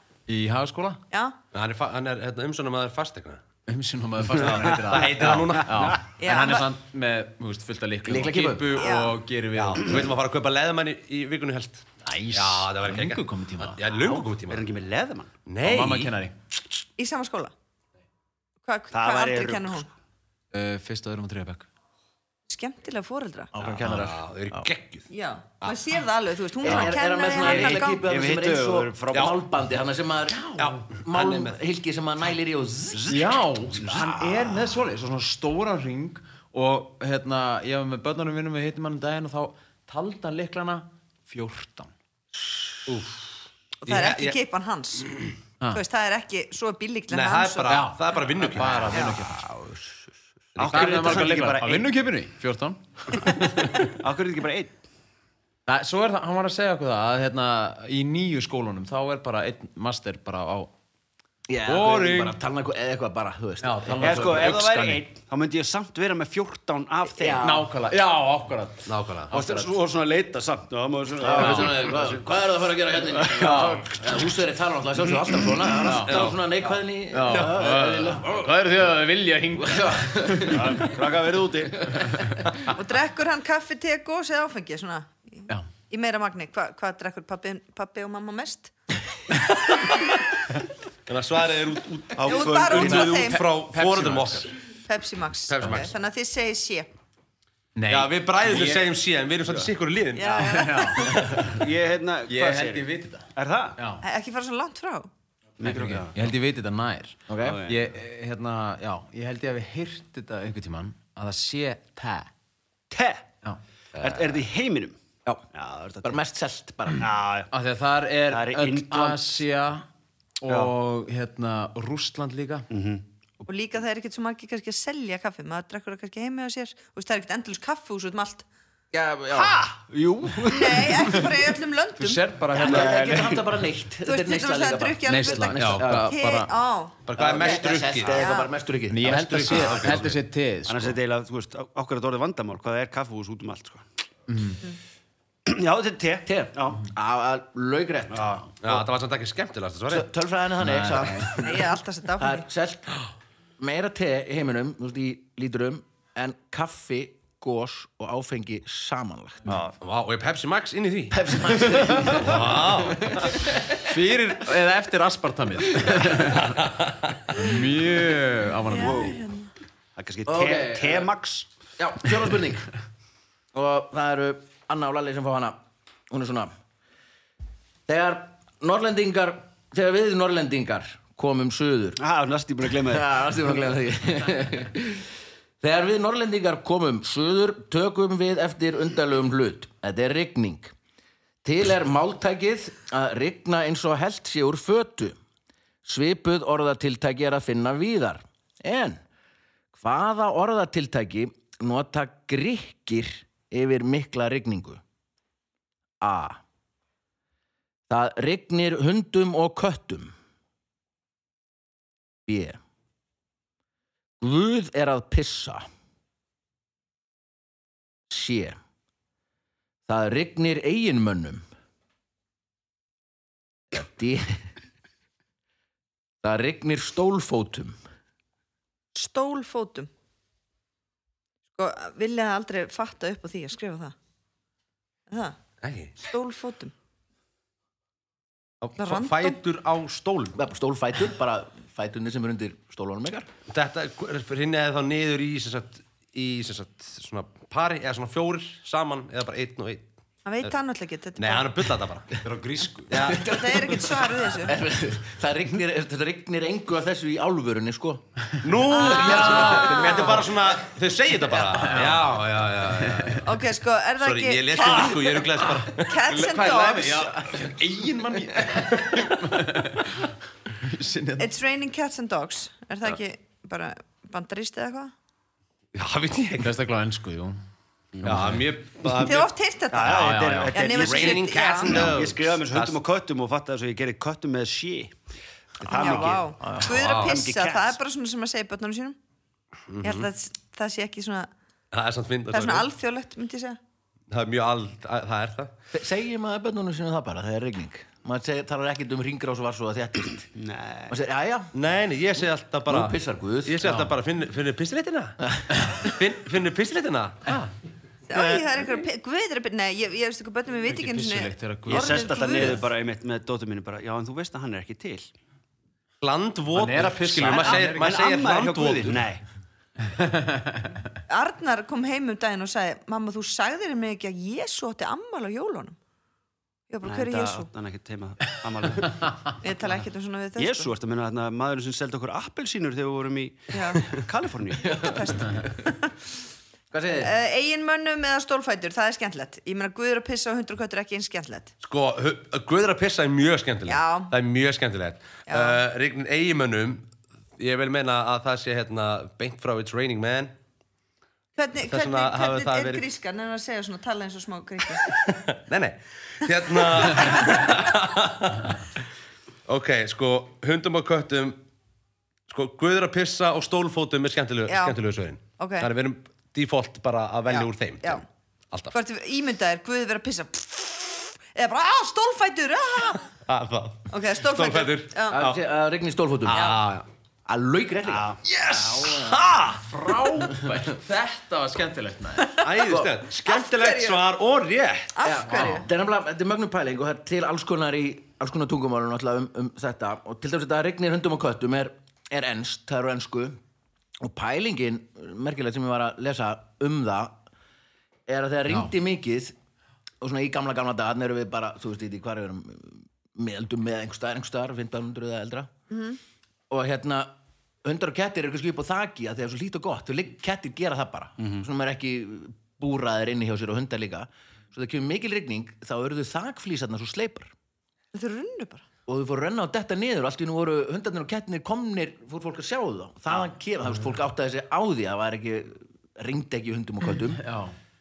Í hagaskóla, já, hann er, fa- hann er hérna, umsönum að það er fastegna umsýnum að fasta hann heitir það það heitir það núna Já. Já. En hann er samt með þú veist, fullt af líklu og Lyklakipu. kipu og gerir við Við veitum að fara að kaupa leðamann í, í vikunni helst Næs, Já, það var ekki Lengur komið tíma Já, lungu komið tíma Er hann ekki með leðamann? Nei, Mamma kennari í sama skóla Hva, væri hvað aldrei rugl, kennur hún? uh, Fyrst og öðrum og þriðabæk skemmtilega fóreldra Áfram kennarar Já, þau eru geggjuð já, maður sér það alveg, þú veist, hún Er var er- að er hann kenna með svona hann að heila ganga kýpa Ef sem er eins við hittum, og það er frábært. málbandi hann sem maður hann er með- málhylki sem maður nælir í og zzz. Já, hann er með svoleiðis og svona stóra ring og hérna, ég var með börnunum vinnum við hittum hann um daginn og þá taldi hann liklana 14 og það er Ég- ekki ég- kipan hans þú veist, það er ekki svo Nei, bílíklega það er hans og- bara, það er bara vinnukjöf bara vinnukjöpar Akkur er þetta samt ekki bara Á einn vinnukjöpunni? 14 Akkur er þetta ekki bara einn Nei, svo er það, hann var að segja okkur það að hérna, í nýju skólunum þá er bara einn master bara á Já, Boring. bara talna eitthvað- eða eitthvað bara, þú veist Eða sko, ef það væri einn, þá myndi ég samt vera með 14 af þeim Já. Nákvæmlega, já, ákvæmlega Nákvæmlega Og svo- og svona leita samt já, maður svona- Já, við svona, Hvað hvað er það að fara að gera hérna Húsverið talar náttúrulega sjálfsög alltaf svona Það er alltaf svona neikvæðin í Já, eðlilega. Hvað eru því að vilja hinga? Krakka verið úti og drekkur hann kaffi, te, gós eða áfengi svona, í- Já. í meira magni Hva, hvað drekkur pappi, pappi og mamma mest? Þannig að svarið er út, út, Jú, bara út frá unnið þeim. út frá Pepsi fóruðum Max. okkar. Pepsi Max, Pepsi Max. Ok, þannig að þið segið sé Nei, Já, við bræðum við segjum síðan, við erum svolítið sikkur í liðin. já, já. Ég, hérna, ég hvað held segir ég viti þetta Er það? Já. ekki fara svo langt frá Nei, fyrir ekki. Ég held ég veit þetta nær Ok. Já, ég, eh, hérna, já, ég held ég hafi heyrt þetta einhvern tímann að það sé te Te Já. Er er það í heiminum? Já, Já, það er bara þetta mest selt bara Já, já Af því að þar er, Þar er öll Indland. Asia og hérna Rússland líka og líka það er ekkert svo margir kannski að selja kaffi maður drekkur það kannski heima á sér og veist, það er ekkert endalus kaffi út um allt Já, já Jú nei, ekki bara í öllum löndum Þú sér bara Það hérna það getur handað bara neitt þú veist, er þú veist, neysla það líka er bara. drukkið alveg Neysla, fullt já, af- bara- Te- bara- á. Bara hvað er mest Þetta er drukkið? selt eða eitthvað bara mest drukkið En ég held að Mest sé, drukkið. Ok, held að sé til sko. Annars er þetta eiginlega, þú veist, á- á hverju þetta orðið vandamál Hvað er kaffehús út um allt, sko Já, þetta er te Te. Já Laugrætt Já, það var samt ekki skemmtilegast að svara. Tölfræðin er þannig samt Nei, ég er alltaf sett Það er áfengi selt meira te í heiminum, þú veist, í lítrum en kaffi, gós og áfengi samanlagt. Vá, og er Pepsi Max inn í því? Pepsi Max Fyrir eða eftir aspartamið Mjög ámannandi hérna. Það er kannski Ok. te, te-max Já, fjóra spurning og það eru Anna og Lalli sem fá hana hún er svona þegar norrlendingar þegar við norrlendingar komum suður Það er næst ég búin að glemma Já, þér það er bara að glemja því Þegar við Norrlendingar komum suður tökum við eftir undarlegum hlut Þetta er rigning Til er máltækið að rigna eins og held sé úr fötu Svipuð orðatiltæki er að finna víðar En hvaða orðatiltæki nota grikkir yfir mikla rigningu? A. Það rignir hundum og köttum B. Guð er að pissa. C. Það rignir eiginmönnum. Eða D. Það rignir stólfótum. stólfótum sko, vilja það aldrei fatta upp á því að skrifa það Er það, Ekki. stólfótum Á- Það er random. Fætur á stólum. Það er bara Stólfætur, bara fætunni sem er undir stólunum ykkar. Þetta rinniði þá niður í, sem sagt, í sem sagt, svona pari eða svona fjórir saman eða bara einn og einn. hann veit það náttúrulega ekki þetta Nei, er hann er bullað þetta bara. Það er á grísku Já, bara- það er ekkert svar við þessu Það rignir, þetta rignir engu af þessu í álfurunni, sko. nú, já, þetta er bara svona, þau segja þetta bara. Ah. Já, já, já, já. ok, sko, er það Sorry, ég ekki lesi þetta sko, ég er glæðis bara. cats and Hvað dogs er lefið? Egin manni Sinni it's raining cats and dogs er það ekki bara bandarist eða eitthvað Já, veit ég ekki. Besta gláð ennsku, jú Já, mér, þið er oft heyrt þetta Já, þetta er- já. þetta nema er- sem- Raining Já. cats and dogs. Ég skrifaði mér hundum og köttum og fattaði svo ég gerði köttum með sí Það er það já, mikið vá, guð er að Vá. pissa Cats. það er bara svona sem að segja börnunum sínum ég held að það sé ekki svona Það er samt fyndið. sko. það er svona alþjóðlegt, myndi ég segja Það er mjög al... að- Það er það. Segjum maður bönnunum sinu það bara, það er rigning. Maður seg, talar ekkert um ringrás og var svo að þjættist. Nei Maður segir, já, já, Nei, nei, ég segi alltaf bara... Nú pissar Guð. Ég segi alltaf bara, finn, finnur pissilitina? finn, finnur pissilitina? Æ, það er einhver, guð er að byrja, nei, ég, ég veist eitthvað börnum, ég veit ekki einu sinni pissulegt þegar guð- Ég orðið sest alltaf guð. niður bara einmitt með dóttur mínu bara, já en þú veist að hann er ekki til Landvotur. Hann er að pissa. Skilur, maður Hann segir, maður segir landvotur. Nei, Arnar kom heim um daginn og sagði, mamma, þú sagðir mér ekki að Jésu átti ammál á jólunum. Ég var bara, hver er Jésu? hann er ekki teima Ég tala ekkert um svona við þess. Jésu, ertu að minna þarna maðurinn sem seldi okkur appelsínur þegar við vorum í Já, Kaliforníu pest. hvað segir þið? Uh, Egin mönnum eða stólfætur, það er skemmtilegt. Ég meina, guður að pissa á hundru köttur er ekki eins skemmtilegt. Sko, hu- Guður að pissa er mjög skemmtilegt. Já. Það er mjög skemmtilegt. Já. Uh, Rignin eigimönnum, ég vil meina að það sé hérna beint frá It's Raining Man. Hvernig, Þess hvernig, vegna hafi hvernig það er verið- grískan en að segja svona, tala eins og smá grískan? Nei, nei. Hérna... ok, sko, hundum og köttum, sko, Guður að pissa og stólfótum er skemmtilegu, Já. skemmtilegu svörin. Ok. Það er við erum default bara að velja Já, úr þeim. já. Alltaf. Hvort ímyndaðir, guður verið að pissa, eða bara, á, stólfætur, aaa! Ah, það. Ok, stólfætur. Stólfætur. Já. Að, að rigni stólfótum. Ah, já. Að laugrætt líka. Frábært Þetta var skemmtilegt maður. Æðislegt, skemmtilegt hverju? svar og rétt Af hverju? Þetta er nefnilega, þetta er mögnum pæling og það er til alls konar í alls konar tungumálum náttúrulega um, um þetta og til dæmis þetta regnir hundum og köttum er, er ennst, það eru ennsku og pælingin, merkilegt sem ég var að lesa um það er að þegar ringdi mikið og svona í gamla gamla dag, þannig erum við bara þú veist, í því hvar við erum meðaldum með einhver staðar, einhver staðar, 1500 eða eldra og hérna hundar og kettir eru kannski upp á þaki að það er svo lít og gott og ligg- kettir gera það bara svona maður er ekki búraðir inni hjá sér og hundar líka svo það kemur mikil rigning þá eru þau þakflýsarna svo sleipar Þau runnu bara og þau fóru að renna á detta niður og allt í nú voru hundarnir og kettinir komnir fór fólk að sjá þá þaðan kemur, það veist, fólk áttaði sig á því að það var ekki ringdi ekki hundum og köttum Já.